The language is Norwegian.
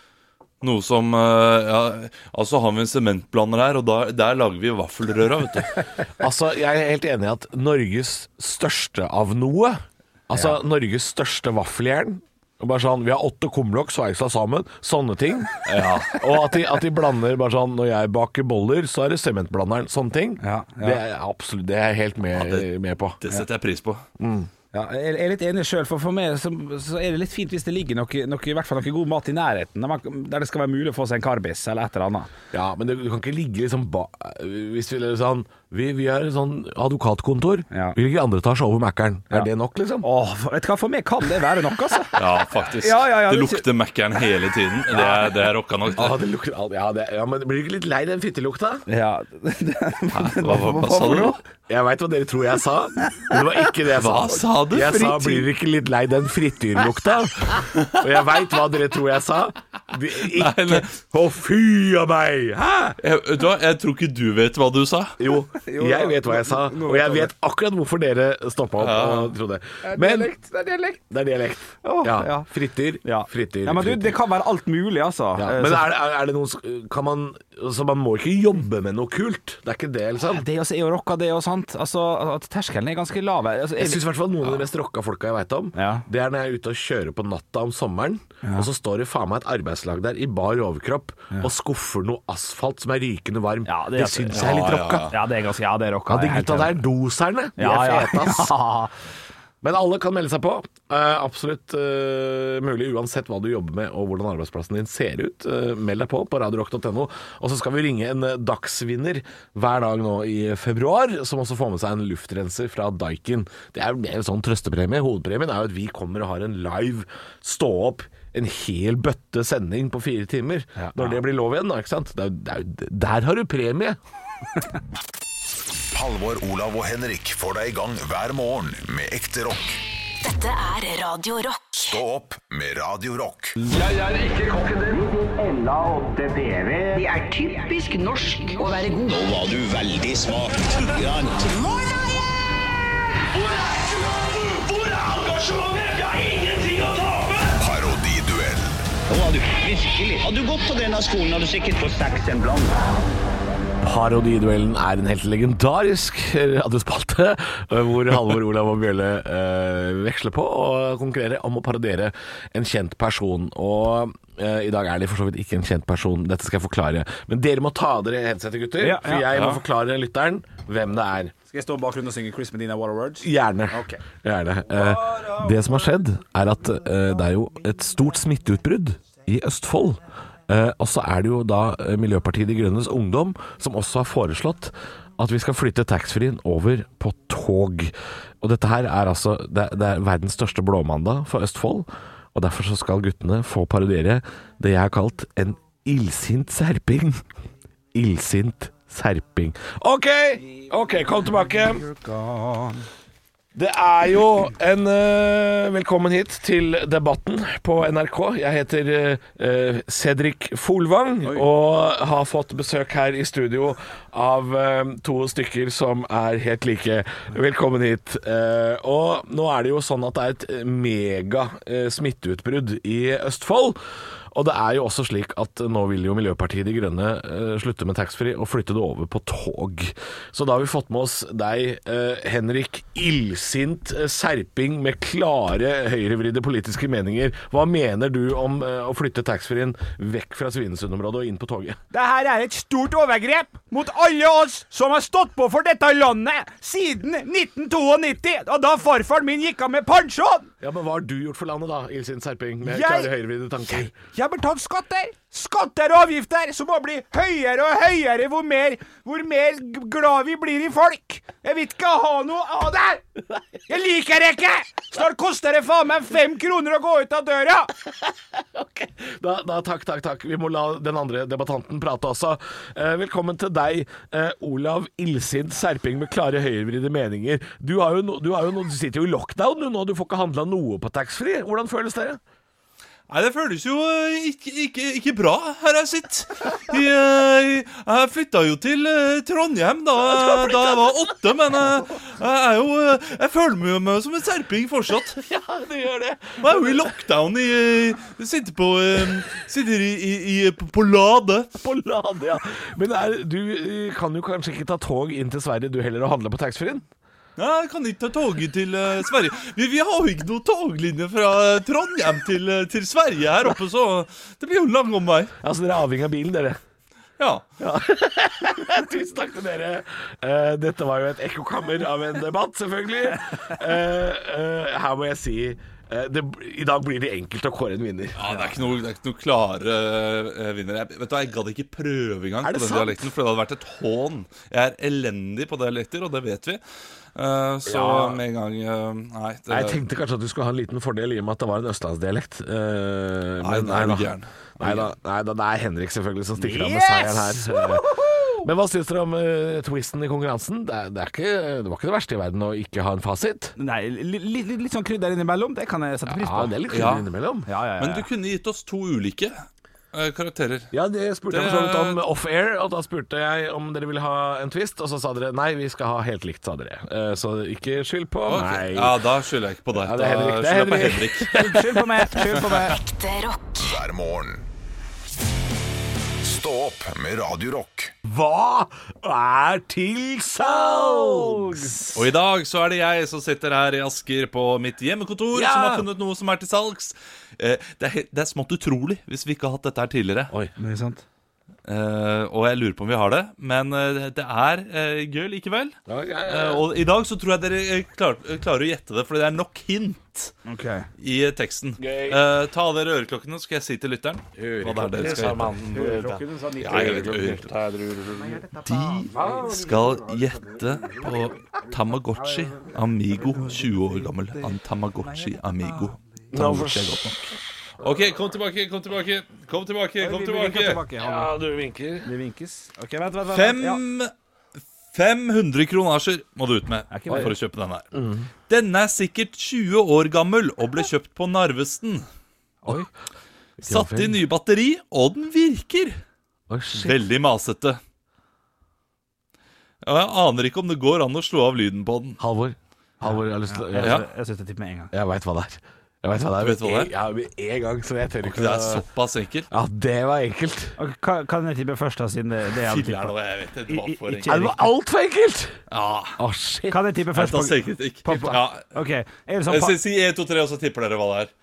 Noe som eh, ja, Altså har vi en sementblander her, og da, der lager vi vaffelrøra, vet du. Altså, jeg er helt enig i at Norges største av noe Altså, Norges største vaffeljern og bare sånn, Vi har åtte kumlokk sveisa sammen, sånne ting. Og at de, at de blander bare sånn Når jeg baker boller, så er det sementblanderen. Sånne ting. Ja, ja. Det er absolutt, det er jeg helt med, det- med på. Det setter jeg pris på. Ja, jeg jeg er litt enig sjøl, for for meg så, så er det litt fint hvis det ligger noe, noe, i hvert fall noe god mat i nærheten, der man- der det skal være mulig å få seg en karbis eller et eller annet. Ja, Men det, du kan ikke ligge liksom ba... Hvis vi eller sånn Vi, vi er et sånn advokatkontor. Ja. Vi ligger i andre etasje over Mækkern. Ja. Er det nok, liksom? Åh, for- vet du hva, for meg kan det være nok, altså. Ja, faktisk. Ja, ja, ja, det det- lukter Mækkern hele tiden. Det er, det er rocka nok. Ja, Det. det lukter, ja, det, ja, men Blir du ikke litt lei den fittelukta? Ja, Hva, hva, hva sa du nå? Jeg veit hva dere tror jeg sa, men det var ikke det jeg sa. Hva sa du? Jeg sa Frityr. 'blir dere ikke litt lei den frityrlukta'? Og jeg veit hva dere tror jeg sa. Det- Nei, Ikke nei. Å, fy a meg! Hæ? Jeg, Eh, vet du hva, jeg tror ikke du vet hva du sa. Jo, jeg vet hva jeg sa, og jeg vet akkurat hvorfor dere stoppa opp og trodde. Men det det er dialekt. er dialekt. Åh, Ja. ja. Frityr, Ja. frityr, ja, men du, frityr. det kan være alt mulig, altså. Ja, Eh, men så- er det, er er det noen sk- Kan man Så man må ikke jobbe med noe kult? Det er ikke det, liksom? det også er jo rocka, det og sant. Altså, at terskelen er ganske lav. Altså, Jeg syns i hvert fall noen av de mest rocka folka jeg veit om, Ja. det er når jeg er ute og kjører på natta om sommeren, og så står det faen meg et arbeidslag der i bar overkropp og skuffer noe asfalt som er rykende varm. Ja, det det er- syns jeg er litt Ja, ja, rocka. ja, det er ganske Ja, det er rocka. Ja, de jeg er helt gutta enig. der, doserne, de Ja, ja. er fete, ass. Ja. Men alle kan melde seg på. Eh, absolutt eh, mulig, uansett hva du jobber med og hvordan arbeidsplassen din ser ut. Eh, meld deg på på radiorock.no. Og så skal vi ringe en eh, dagsvinner hver dag nå i februar, som også får med seg en luftrenser fra Daikin. Det er jo mer en sånn trøstepremie. Hovedpremien er jo at vi kommer og har en live stå-opp. En hel bøtte sending på fire timer. Når det blir lov igjen, da. ikke sant? Det er, jo- det er, jo- der har du premie! Halvor, Olav og Henrik får deg i gang hver morgen med ekte rock. Dette er Radio Rock. Stå opp med Radio Rock. Det er typisk norsk å være god. Parodiduell. Parodiduellen er en helt legendarisk radiospalte, hvor Halvor, Olav og Bjølle eh, veksler på og konkurrerer om å parodiere en kjent person. Og eh, i dag er de for så vidt ikke en kjent person, dette skal jeg forklare. Men dere må ta av dere headsetet, gutter, Ja, for ja. jeg må Ja. forklare lytteren hvem det er. Skal jeg stå bak og synge Chris Medina What a Words? Gjerne. Ok. Gjerne. Eh, det som har skjedd, er at eh, det er jo et stort smitteutbrudd i Østfold. Eh, og så er det jo da eh, Miljøpartiet De Grønnes ungdom som også har foreslått at vi skal flytte taxfree-en over på tog. Og dette her er altså det, er- det er verdens største blåmandag for Østfold. Og derfor så skal guttene få parodiere det jeg har kalt en illsint serping. Illsint serping. OK! OK, kom tilbake. Det er jo en eh, Velkommen hit til Debatten på NRK. Jeg heter eh, Cedric Folvang og har fått besøk her i studio av eh, to stykker som er helt like. Velkommen hit. Eh, og nå er det jo sånn at det er et mega eh, smitteutbrudd i Østfold. Og det er jo også slik at nå vil jo Miljøpartiet De Grønne eh, slutte med taxfree og flytte det over på tog. Så da har vi fått med oss deg, eh, Henrik, illsint eh, serping med klare høyrevridde politiske meninger. Hva mener du om eh, å flytte taxfree-en vekk fra Svinesund-området og inn på toget? Det her er et stort overgrep mot alle oss som har stått på for dette landet siden 1992, og da farfaren min gikk av med pensjon. Ja, men hva har du gjort for landet da, illsint serping med Jeg- klare høyrevridde tanker? Jeg har betalt skatter. Skatter og avgifter som må bli høyere og høyere hvor mer, hvor mer g- glad vi blir i folk. Jeg vil ikke ha noe av det! Jeg liker det ikke! Snart koster det faen meg fem kroner å gå ut av døra! Da, da, takk, takk, takk. Vi må la den andre debattanten prate også. Eh, velkommen til deg, eh, Olav Illsint Serping med klare høyrevridde meninger. Du, har jo no, du, har jo no, du sitter jo i lockdown du, nå, du får ikke handla noe på taxfree. Hvordan føles det? Nei, det føles jo eh, ikke, ikke, ikke bra her jeg sitter. Jeg, jeg flytta jo til eh, Trondheim da, da jeg var åtte, men jeg, jeg er jo eh, Jeg føler meg jo meg som en serping fortsatt. Ja, det gjør det. Jeg er jo i lockdown i eh, Sitter på eh, Sitter i, i, i på- på Lade. På lade, ja. Men er, du eh, kan jo kanskje ikke ta tog inn til Sverige, du heller, og handle på taxfree-en? Nei, jeg kan ikke ta toget til eh, Sverige. Vi, vi har jo ikke noen toglinje fra Trondheim til, eh, til Sverige her oppe, så det blir jo lang omvei. Altså, dere er avhengig av bilen, dere. Ja. Tusen takk til dere. Eh, dette var jo et ekkokammer av en debatt, selvfølgelig. Eh, eh, her må jeg si eh, det, I dag blir det enkelt å kåre en vinner. Ja, det er ikke noe, det er ikke noe klare eh, vinnere. Jeg, vet du, hva, jeg gadd ikke prøve engang Er på det den sant? dialekten, for det hadde vært et hån. Jeg er elendig på dialekter, og det vet vi. Eh, så med en gang eh, Nei. Det, Jeg tenkte kanskje at du skulle ha en liten fordel i og med at det var en østlandsdialekt. Eh, Nei, men da. nei, du gæren. Nei da, nei da, det er Henrik selvfølgelig som stikker av med seieren her. Eh, Men hva syns dere om eh, twisten i konkurransen? Det, er, det, er ikke, det var ikke det verste i verden å ikke ha en fasit. Nei, litt sånn krydder innimellom, det kan jeg sette pris Ja, det er litt Ja. kjedelig innimellom. Ja, ja, men du kunne gitt oss to ulike eh, karakterer. Ja, det spurte jeg Det- for så vidt om off-air, og da spurte jeg om dere ville ha en twist, og så sa dere nei, vi skal ha helt likt, sa dere. Eh, Så ikke skyld på Ok. meg. Ja, da skylder jeg ikke på deg. Ja, det er Henrik, det Da er skylder jeg på Henrik. Henrik. Skyld på meg. Skyld på meg. Ekte rock. hver morgen. Stå opp med Radio Rock. Hva er til salgs? Og i dag så er det jeg som sitter her i Asker på mitt hjemmekontor Ja! som har funnet noe som er til salgs. Eh, det, er, he- det er smått utrolig hvis vi ikke har hatt dette her tidligere. Oi. Det er sant. Eh, og jeg lurer på om vi har det, men eh, det er eh, gøy likevel. Ja, ja, ja. Eh, og i dag så tror jeg dere eh, klar, eh, klarer å gjette det, for det er nok hint Ok. i eh, teksten. Gøy. Eh, ta av dere øreklokkene, så skal jeg si til lytteren hva det er dere skal gjette. Ja, jeg vet, øreklokker. De skal gjette på Tamagotchi Amigo, 20 år gammel. En Tamagotchi Amigo. Tamagotchi er godt nok. OK, kom tilbake, kom tilbake, kom tilbake. kom tilbake Ja, du vinker. Det vinkes. Ok, vent, vent, vent. Fem, Ja. 500 kronasjer må du ut med Er ikke det? for å kjøpe denne. her Mm. Denne er sikkert 20 år gammel og ble kjøpt på Narvesen. Oi. Satt i nye batteri, og den virker. Oi, shit. Veldig masete. Ja, jeg aner ikke om det går an å slå av lyden på den. Halvor. Halvor, jeg har lyst til å Jeg, Jeg, Ja. jeg setter tipp med en gang. jeg veit hva det er. Jeg veit hva det er. Du vet hva det er? Ja, med en gang, så jeg tør ikke Det er såpass enkelt. Ja, det var enkelt. Ok, ka- kan jeg tippe først, da, siden det, det er jeg Filler'n, og jeg vet ikke hva for Ikke en. Ja, det var altfor enkelt! Ja, Å, shit. Kan jeg tippe jeg først? tar på- selvkritikk. Pappa. Ja. Ok, er det sånn Jeg pa sier- Si 1, 2, 3, og så tipper dere hva det er.